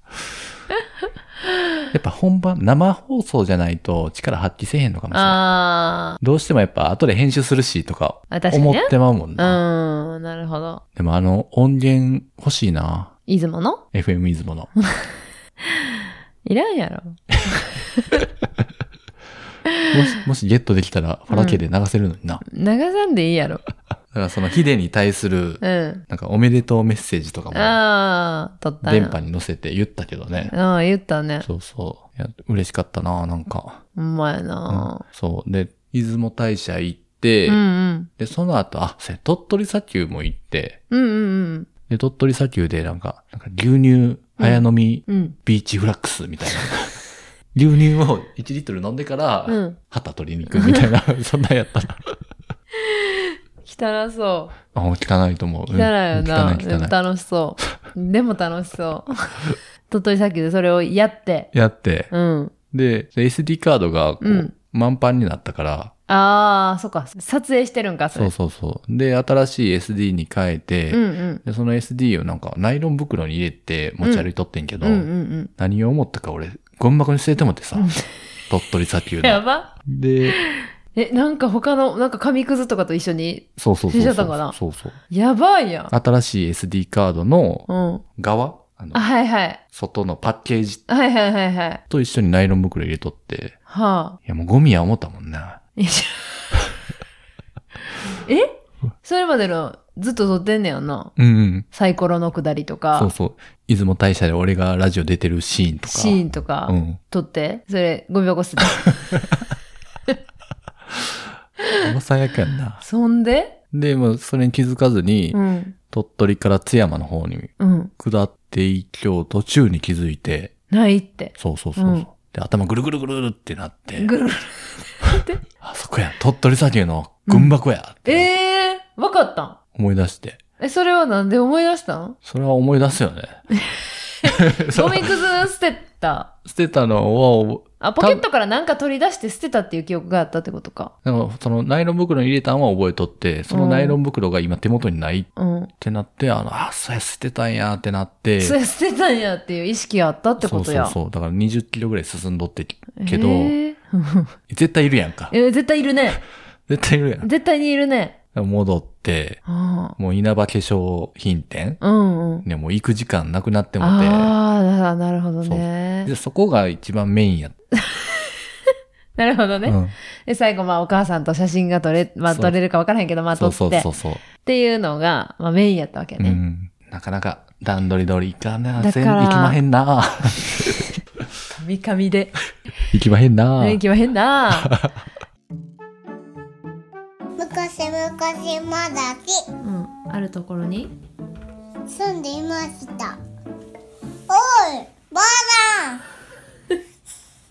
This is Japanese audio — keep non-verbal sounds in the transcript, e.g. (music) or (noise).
ゃ (laughs) っぱ本番、生放送じゃないと力発揮せえへんのかもしれない。あどうしてもやっぱ後で編集するしとかあ確かに思っねてまうもんうな。んなるほどでもあの音源欲しいな。出雲の FM 出雲の。いらんやろ。もし、もしゲットできたらファラケで流せるのにな。流さんでいいやろ。だからそのヒデに対する、う (laughs) なんかおめでとうメッセージとかん。もああ、撮ったんや電波に乗せて言ったけどね。うん、言ったね。そうそう。いや、嬉しかったな、なんか。ほんまやうんな。そう。で、出雲大社行って、うんうん。で、その後、あ、せ鳥取砂丘も行って、うんうんで、鳥取砂丘でなんか、なんか牛乳早飲みうん。うん。ビーチフラックス (laughs) みたいな。牛乳を1リットル飲んでから、うん旗取りに行くみたい (laughs) な、そんなんやったら。汚そあ、もう汚いと思う。う。汚うんいよな。汚い汚でもい。楽しそう。でも楽し (laughs) そう。鳥取砂丘でそれをやって。やって、うん。で、SD カードがこう、うん満帆になったから、ああ、そっか。撮影してるんか、そそうれ。そうそう。で、新しい SD に変えて、うんうん。でその SD をなんかナイロン袋に入れて持ち歩いとってんけど、うんうん何を思ったか俺、ゴミ箱に捨ててもってさ、鳥取砂 (laughs) 丘うん。やで。ば。で、え、なんか他の、なんか紙くずとかと一緒に。そうそうそうそう。捨てちゃったんかなそうそう。やばいやん。新しい SD カードのうん。側、あのあ、はいはい。外のパッケージはいはいはいはい。と一緒にナイロン袋入れとって、はあ。 (laughs) いやもうゴミや思ったもんな。いやえそれまでのずっと撮ってんねやんな。うんうん。サイコロのくだりとか、そうそう。出雲大社で俺がラジオ出てるシーンとか。シーンとかうん。撮って、それゴミ箱捨てた。あの最悪やんな。 (laughs) そんでで、もうそれに気づかずに、うん。鳥取から津山の方にうん。下っていきょう途中に気づいて、ないって。そうそうそうそう、うんで、頭ぐるぐるぐるってなって、ぐるあそこや、鳥取砂丘の群馬湖やっえて (laughs) えー、わかったん思い出して、え、それはなんで思い出したんそれは思い出すよね。ゴミくず捨てた。捨てたのは、あ、ポケットからなんか取り出して捨てたっていう記憶があったってことか。なんかそのナイロン袋に入れたんは覚えとって、そのナイロン袋が今手元にないっうん。てなって、あの、あ、そうや捨てたんやってなって、それ捨てたんやっていう意識があったってことや。そうそうそう。だから20キロぐらい進んどってけど、えー絶対いるやんか。え絶対いるね。絶対いるやん。だか絶対にいるね。ら戻って、あもう稲葉化粧品店、あうんうん。ね、もう行く時間なくなってもて、ああ、なるほどねで。そこが一番メインやっなるほどた。ね。うんで、最後、まあ、お母さんと写真が撮れ、まあ、そう撮れるか分からへんけど、まあ、そ撮うって。そうそうそう、っていうのが、まあ、メインやったわけうね。ん。なかなか段取り通り行かな、だせかんら行きまへ (laughs) んな。カミカミ (laughs) で。行きまへんな。行きまへん (laughs) な。昔昔まだしうん。あるところに。住んでいましたおいばあ